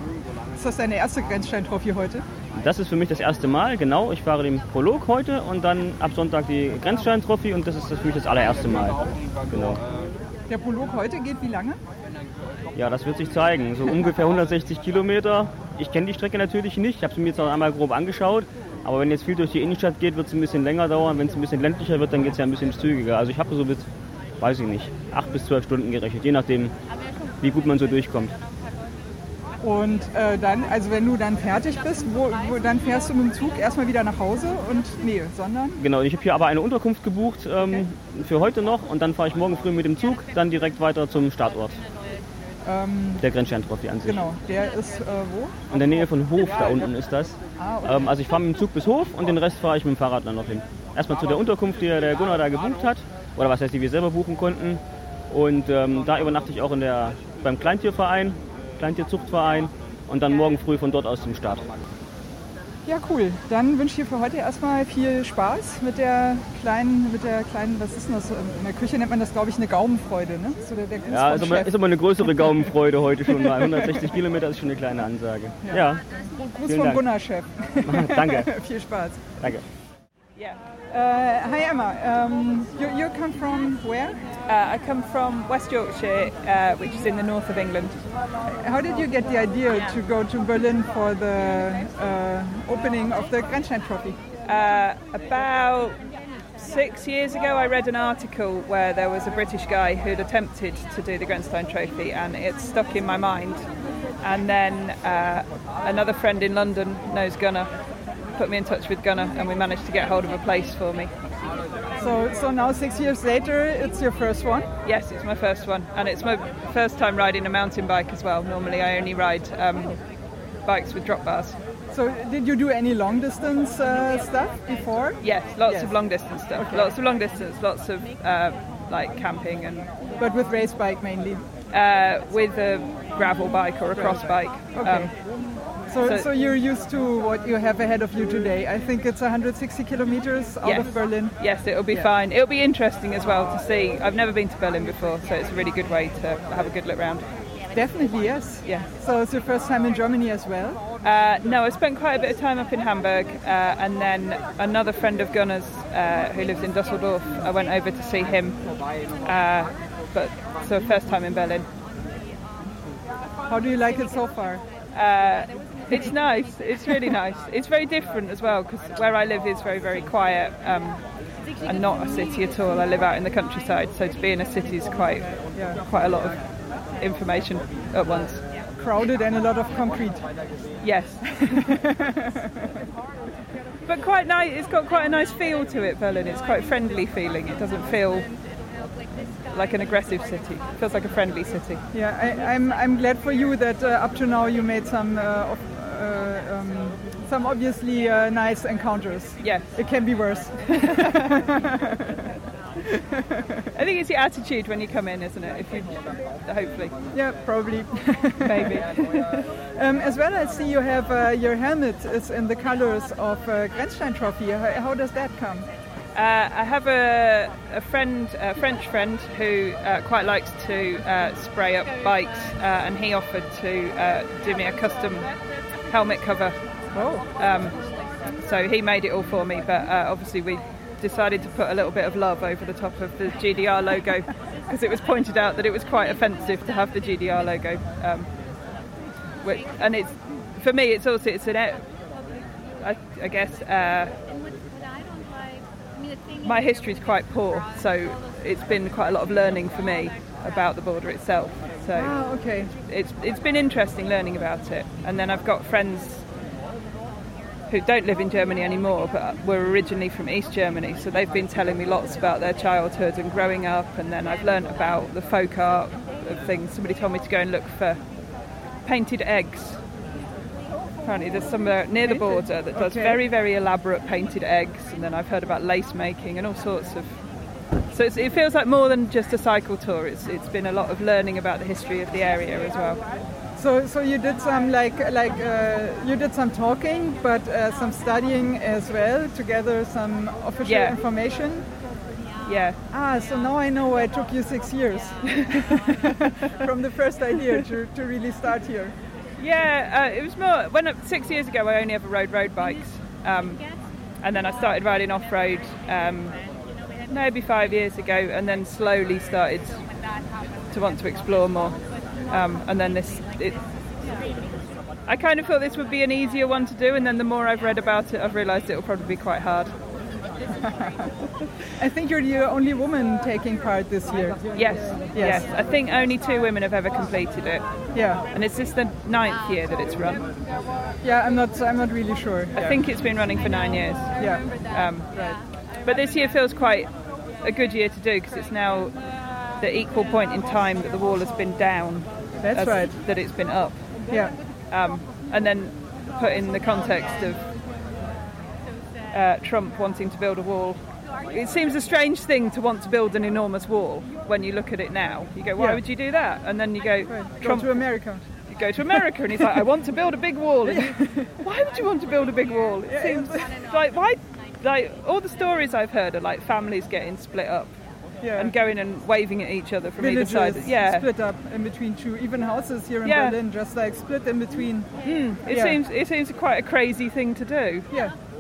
Ist das deine erste Grenzsteintrophy heute? Das ist für mich das erste Mal, genau. Ich fahre den Prolog heute und dann ab Sonntag die Grenzstein-Trophy und das ist für mich das allererste Mal. Genau. Der Prolog heute geht wie lange? Ja, das wird sich zeigen. So ungefähr 160 Kilometer. Ich kenne die Strecke natürlich nicht, ich habe sie mir jetzt noch einmal grob angeschaut. Aber wenn jetzt viel durch die Innenstadt geht, wird es ein bisschen länger dauern. Wenn es ein bisschen ländlicher wird, dann geht es ja ein bisschen zügiger. Also ich habe so mit, weiß ich nicht, acht bis zwölf Stunden gerechnet, je nachdem, wie gut man so durchkommt. Und äh, dann, also wenn du dann fertig bist, wo, wo, dann fährst du mit dem Zug erstmal wieder nach Hause und nee, sondern? Genau, ich habe hier aber eine Unterkunft gebucht ähm, okay. für heute noch und dann fahre ich morgen früh mit dem Zug dann direkt weiter zum Startort. Ähm, der Grenzstein-Trophy an sich. Genau, der ist äh, wo? In der Nähe von Hof, da unten ist das. Ah, okay. ähm, also ich fahre mit dem Zug bis Hof und den Rest fahre ich mit dem Fahrrad dann noch hin. Erstmal zu der Unterkunft, die der Gunnar da gebucht hat. Oder was heißt, die wir selber buchen konnten. Und ähm, da übernachte ich auch in der, beim Kleintierverein, Kleintierzuchtverein. Und dann morgen früh von dort aus zum Start. Ja, cool. Dann wünsche ich dir für heute erstmal viel Spaß mit der kleinen, mit der kleinen, was ist denn das? In der Küche nennt man das, glaube ich, eine Gaumenfreude, ne? So der, der ja, ist aber, ist aber, eine größere Gaumenfreude heute schon mal. 160 Kilometer ist schon eine kleine Ansage. Ja. ja. Gruß vom Gunnar-Chef. Danke. viel Spaß. Danke. Yeah. Uh, hi Emma, um, you, you come from where? Uh, I come from West Yorkshire, uh, which is in the north of England. How did you get the idea to go to Berlin for the uh, opening of the Grenzstein Trophy? Uh, about six years ago, I read an article where there was a British guy who'd attempted to do the Grenzstein Trophy, and it stuck in my mind. And then uh, another friend in London knows Gunnar, put me in touch with Gunnar, and we managed to get hold of a place for me. So, so now six years later, it's your first one? Yes, it's my first one, and it's my first time riding a mountain bike as well. Normally, I only ride um, bikes with drop bars. So, did you do any long distance uh, stuff before? Yes, lots yes. of long distance stuff. Okay. Lots of long distance, lots of uh, like camping and. But with race bike mainly. Uh, with a gravel bike or a cross bike. Okay. Um, so, so, so, you're used to what you have ahead of you today. I think it's 160 kilometers out yes. of Berlin. Yes, it'll be yeah. fine. It'll be interesting as well to see. I've never been to Berlin before, so it's a really good way to have a good look round. Definitely, yes. Yeah. So it's your first time in Germany as well? Uh, no, I spent quite a bit of time up in Hamburg, uh, and then another friend of Gunnar's uh, who lives in Dusseldorf. I went over to see him, uh, but so first time in Berlin. How do you like it so far? It's nice. It's really nice. It's very different as well because where I live is very, very quiet um, and not a city at all. I live out in the countryside, so to be in a city is quite, yeah, quite a lot of information at once. Crowded and a lot of concrete. Yes. but quite nice. It's got quite a nice feel to it, Berlin. It's quite friendly feeling. It doesn't feel like an aggressive city. It feels like a friendly city. Yeah, I, am I'm, I'm glad for you that uh, up to now you made some uh, uh, um, some obviously uh, nice encounters. Yes. It can be worse. I think it's the attitude when you come in, isn't it? If you, hopefully. Yeah, probably. Maybe. um, as well, I see you have uh, your helmet is in the colors of uh, Grenzstein Trophy. How, how does that come? Uh, I have a, a, friend, a French friend, who uh, quite likes to uh, spray up bikes, uh, and he offered to uh, do me a custom helmet cover. Oh. Um, so he made it all for me, but uh, obviously we decided to put a little bit of love over the top of the GDR logo because it was pointed out that it was quite offensive to have the GDR logo. Um, which, and it's for me, it's also it's an I, I guess uh, my history is quite poor, so it's been quite a lot of learning for me about the border itself. So ah, okay. it's it's been interesting learning about it. And then I've got friends who don't live in Germany anymore, but were originally from East Germany. So they've been telling me lots about their childhood and growing up. And then I've learned about the folk art of things. Somebody told me to go and look for painted eggs. Apparently, there's somewhere near the border that does okay. very, very elaborate painted eggs. And then I've heard about lace making and all sorts of so it feels like more than just a cycle tour. It's it's been a lot of learning about the history of the area as well. So so you did some like like uh, you did some talking, but uh, some studying as well to gather some official yeah. information. Yeah. Ah, so now I know why it took you six years from the first idea to, to really start here. Yeah, uh, it was more when six years ago I only ever rode road bikes, um, and then I started riding off road. Um, maybe five years ago, and then slowly started to want to explore more. Um, and then this, it, I kind of thought this would be an easier one to do, and then the more I've read about it, I've realised it will probably be quite hard. I think you're the only woman taking part this year. Yes, Yes. yes, I think only two women have ever completed it, Yeah, and it's this the ninth year that it's run. yeah. I'm not. I'm not really sure. I think it's been running for nine years. Yeah, Um, right. But this year feels quite a good year to do because it's now the equal point in time that the wall has been down. That's right. That it's been up. Yeah, um, and then put in the context of uh, Trump wanting to build a wall. It seems a strange thing to want to build an enormous wall when you look at it now. You go, why Yeah. would you do that? And then you go, right. Go to America. you go to America, and he's like, I want to build a big wall. And you, why would you want to build a big wall? It seems like why. Like all the stories I've heard are like families getting split up Yeah. and going and waving at each other from Villages either side. Yeah, split up in between two. Even houses here in Yeah. Berlin just like split in between. it yeah. seems it seems quite a crazy thing to do. Yeah.